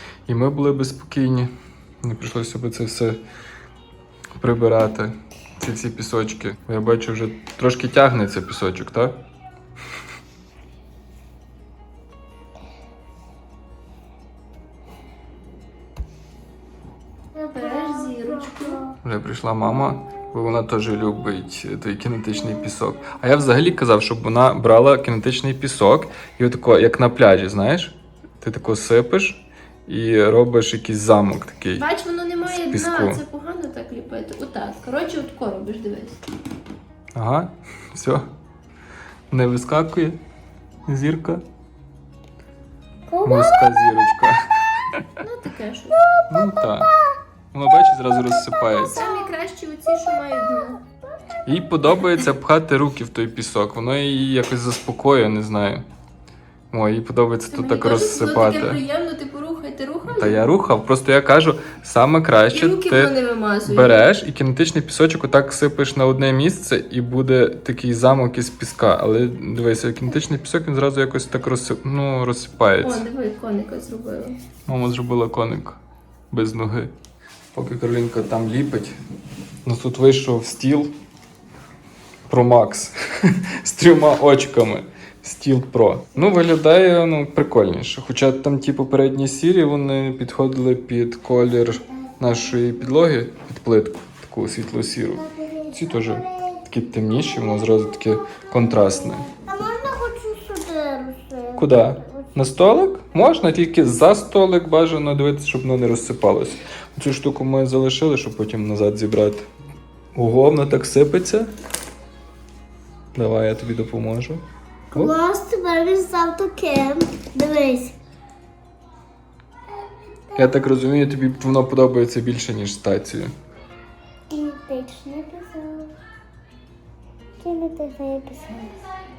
І ми були би спокійні. Не прийшлося би це все прибирати. Ці ці пісочки. Я бачу, вже трошки тягнеться пісочок, так? Вже прийшла мама, бо вона теж любить той кінетичний пісок. А я взагалі казав, щоб вона брала кінетичний пісок і отако, як на пляжі, знаєш? Ти тако сипиш і робиш якийсь замок такий. Бач, воно не має З піску. дна, це погано так ліпити. Отак. Коротше, отко робиш, дивись. Ага, все. Не вискакує. Зірка. Морська зірочка. Ну таке щось. Ну так. Воно бачиш, зразу розсипається. Самі кращі оці, що мають дно. Їй подобається пхати руки в той пісок. Воно її якось заспокоює, не знаю. О, їй подобається тут мені так теж було таке розсипати. приємно, типу рухай, ти рухав? Та я рухав, просто я кажу, саме І краще руки ти не вимазує. береш і кінетичний пісочок отак сипиш на одне місце, і буде такий замок із піска. Але дивися, кінетичний пісок він зразу якось так розсип... ну, О, розсипається. диви, коника зробила. Мама зробила коник без ноги. Поки Каролінка там ліпить, у нас тут вийшов стіл Pro Max з трьома очками. Стіл Pro. Ну, виглядає ну, прикольніше. Хоча там ті попередні сірі вони підходили під колір нашої підлоги, під плитку, таку світло-сіру. Ці теж такі темніші, воно зразу таке контрастне. А можна хочу сюди розсипати? Куди? На столик? Можна, тільки за столик бажано дивитися, щоб воно не розсипалося. Цю штуку ми залишили, щоб потім назад зібрати. Ого, воно так сипеться. Давай, я тобі допоможу. Клас, тепер він став таким. Дивись. Я так розумію, тобі воно подобається більше, ніж стацію. Кінетичний пісок. Кінетичний пісок.